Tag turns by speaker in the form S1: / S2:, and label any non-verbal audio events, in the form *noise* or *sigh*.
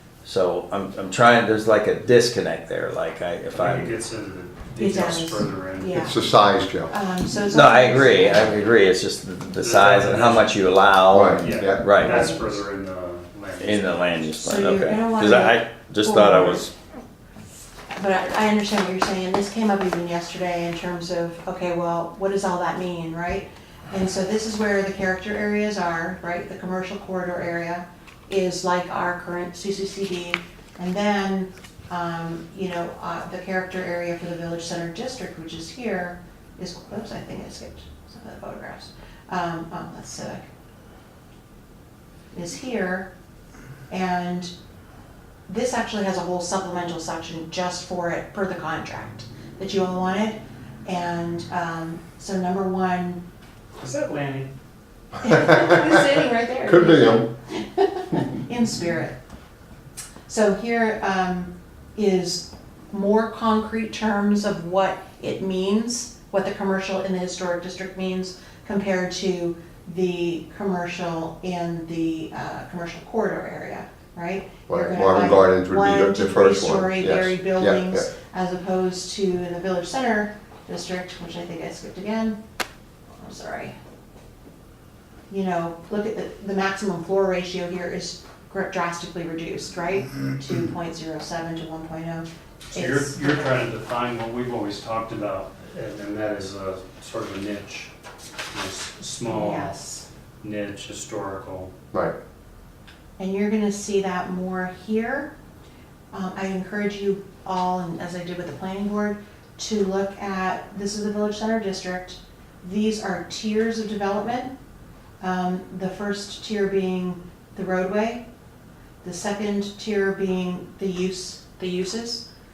S1: So I'm, I'm trying, there's like a disconnect there, like I, if
S2: I think it
S1: I,
S2: gets into the
S3: It
S2: details
S3: does.
S2: further in.
S3: Yeah.
S4: It's the size, Joe.
S3: Um, so it's.
S1: no, I agree, I agree, it's just the- the size and how much you allow.
S4: Right,
S2: Yeah.
S4: yeah.
S1: Right.
S2: That's further in the land.
S1: In the land use
S3: So
S1: plan,
S3: you're
S1: okay.
S3: gonna
S1: Because
S3: wanna
S1: I just thought I was,
S3: But I I understand what you're saying, this came up even yesterday in terms of, okay, well, what does all that mean, right? And so this is where the character areas are, right, the commercial corridor area is like our current CCCD. And then, um, you know, uh, the character area for the village center district, which is here, is, oops, I think I skipped some of the photographs. Um, oh, that's civic. Is here, and this actually has a whole supplemental section just for it, per the contract, that you all wanted. And um, so number one,
S2: Is that
S4: *laughs*
S2: landing?
S3: it's sitting right there.
S4: Could be him.
S3: In spirit. So here um, is more concrete terms of what it means, what the commercial in the historic district means compared to the commercial in the uh, commercial corridor area, right? You're
S4: Right,
S3: gonna
S4: Marvin
S3: have
S4: Gardens would be the-
S3: one to
S4: the first
S3: three
S4: one,
S3: Story
S4: yes.
S3: buried
S4: Yeah,
S3: buildings as opposed to in the village center district, which I think I skipped again. I'm sorry. You know, look at the, the maximum floor ratio here is gr- drastically reduced, right? Two point zero seven to one
S2: Mm-hmm.
S3: oh.
S2: So you're, you're trying to define what we've always talked about, and and that is a sort of a niche. This Small
S3: Yes,
S2: niche, historical.
S4: Right,
S3: and you're gonna see that more here. Um, I encourage you all, and as I did with the planning board, to look at, this is the village center district. These are tiers of development. Um, the first tier being the roadway, the second tier being the use, the uses.